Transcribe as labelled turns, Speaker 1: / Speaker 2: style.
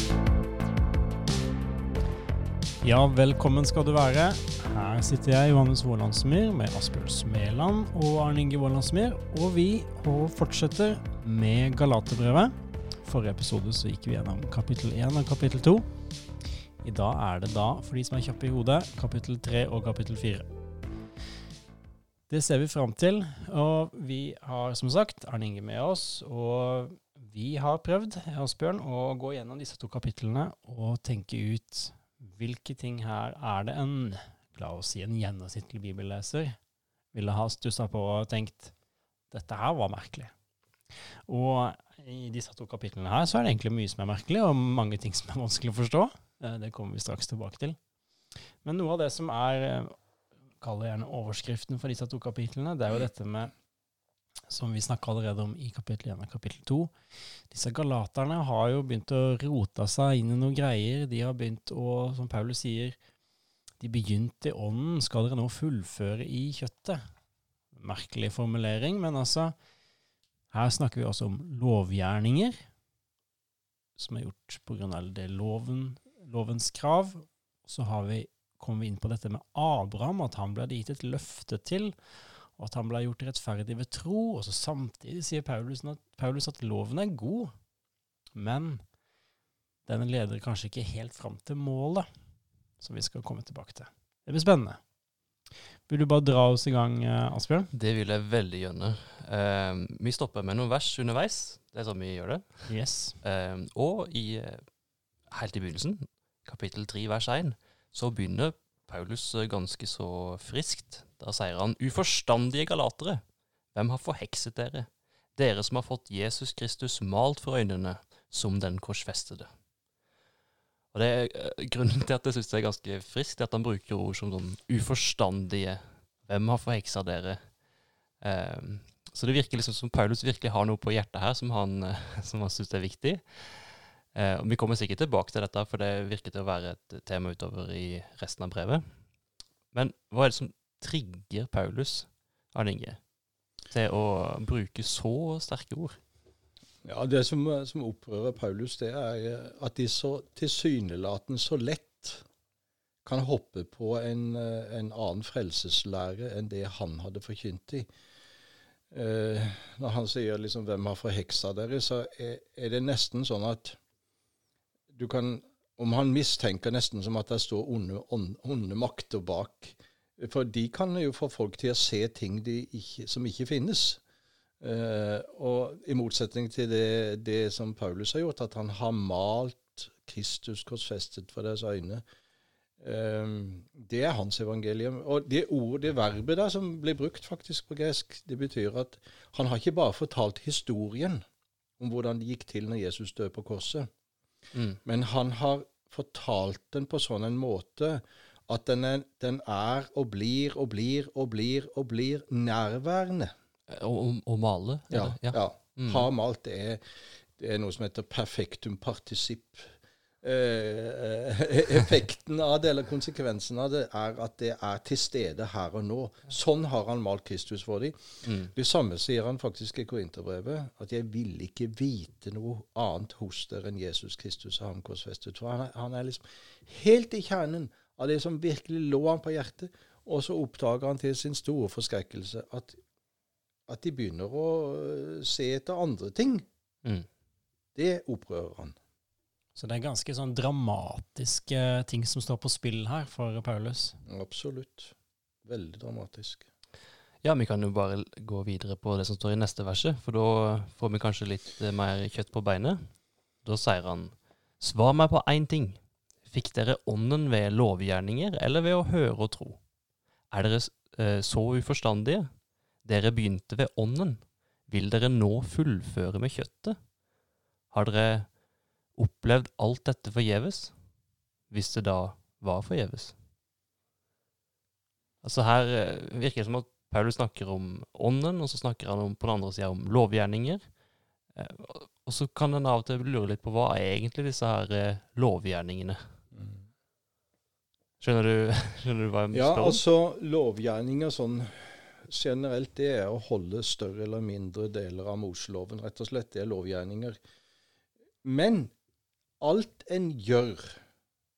Speaker 1: Ja, velkommen skal du være. Her sitter jeg, Johannes Vålandsmyr, med Asbjørn Smeland og Arne Inge Vålandsmyr, og vi fortsetter med Galaterbrevet. Forrige episode så gikk vi gjennom kapittel 1 og kapittel 2. I dag er det da, for de som er kjappe i hodet, kapittel 3 og kapittel 4. Det ser vi fram til, og vi har som sagt Arne Inge med oss. Og vi har prøvd, Asbjørn, å gå gjennom disse to kapitlene og tenke ut hvilke ting her er det en, la oss si en gjennomsnittlig bibelleser, ville ha stussa på og tenkt dette her var merkelig. Og i disse to kapitlene her så er det egentlig mye som er merkelig, og mange ting som er vanskelig å forstå. Eh, det kommer vi straks tilbake til. Men noe av det som er, eh, kall det gjerne overskriften for disse to kapitlene, det er jo dette med som vi snakka allerede om i kapittel 1 og kapittel 2. Disse galaterne har jo begynt å rote seg inn i noen greier. De har begynt å, som Paulus sier, de begynte i ånden, skal dere nå fullføre i kjøttet? Merkelig formulering, men altså Her snakker vi også om lovgjerninger, som er gjort på grunn av det loven, lovens krav. Så har vi, kommer vi inn på dette med Abraham, at han ble gitt et løfte til og at han ble gjort rettferdig ved tro. Og så samtidig sier Paulus at, Paulus at loven er god, men den leder kanskje ikke helt fram til målet, som vi skal komme tilbake til. Det blir spennende. Vil du bare dra oss i gang, eh, Asbjørn?
Speaker 2: Det vil jeg veldig gjerne. Um, vi stopper med noen vers underveis. Det er sånn vi gjør det.
Speaker 1: Yes.
Speaker 2: Um, og i, helt i begynnelsen, kapittel 3 vers 1, så begynner Paulus ganske så friskt. Da sier han, uforstandige galatere, hvem har forhekset dere? Dere som har fått Jesus Kristus malt for øynene, som den korsfestede. Og det er uh, Grunnen til at jeg syns det er ganske friskt, er at han bruker ord som sånn uforstandige. Hvem har forheksa dere? Um, så det virker liksom som Paulus virkelig har noe på hjertet her som han, uh, som han syns er viktig. Og Vi kommer sikkert tilbake til dette, for det virker til å være et tema utover i resten av brevet. Men hva er det som trigger Paulus, Arne Inge, til å bruke så sterke ord?
Speaker 3: Ja, Det som, som opprører Paulus, det er at de så tilsynelatende så lett kan hoppe på en, en, annen frelseslære enn det han hadde forkynt i. Eh, når han sier liksom 'hvem har forheksa dere', så er, er, det nesten sånn at du kan Om han mistenker nesten som at det står onde, onde makter bak for de kan jo få folk til å se ting ikke, som ikke finnes. Uh, og i motsetning til det, det, som Paulus har gjort, at han har malt Kristus korsfestet for deres øyne. Um, det er hans evangelium. Og det ordet, det verbet der som blir brukt faktisk på gresk, det betyr at han har ikke bare fortalt historien om hvordan det gikk til når Jesus døde på korset, mm. men han har fortalt den på sånn en måte at den er, den er, og blir og blir og blir og blir nærværende.
Speaker 2: Å male?
Speaker 3: Ja. ja. ja. Mm. Har malt, er, det er, noe som heter perfektum partisipp. Eh, effekten av det, eller konsekvensen av det, er at det er til stede her og nå. Sånn har han malt Kristus for dem. Mm. Det samme sier han faktisk i Korinterbrevet, at 'jeg vil ikke vite noe annet hos dere enn Jesus Kristus og ham korsfestet'. For han er, han er liksom helt i kjernen av det som virkelig lå han på hjertet. Og så oppdager han til sin store forskrekkelse at, at de begynner å se etter andre ting. Mm. Det opprører han.
Speaker 1: Så det er ganske sånn dramatiske ting som står på spill her for Paulus?
Speaker 3: Absolutt. Veldig dramatisk.
Speaker 2: Ja, vi kan jo bare gå videre på det som står i neste verset, for da får vi kanskje litt øh, mer kjøtt på beinet. Da sier han, svar meg på én ting. Fikk dere ånden ved lovgjerninger eller ved å høre og tro? Er dere eh, så uforstandige? Dere begynte ved ånden. Vil dere nå fullføre med kjøttet? Har dere opplevd alt dette forgjeves? Hvis det da var forgjeves? Altså her eh, virker det som at Paulus snakker om ånden, og så snakker han om, på den andre sida om lovgjerninger. Eh, og så kan en av og til lure litt på hva er egentlig disse her lovgjerningene Skjønner du, skjønner du hva jeg
Speaker 3: Ja,
Speaker 2: spør om?
Speaker 3: altså lovgjerninger sånn generelt, det er å holde større eller mindre deler av Moseloven, rett og slett. Det er lovgjerninger. Men alt en gjør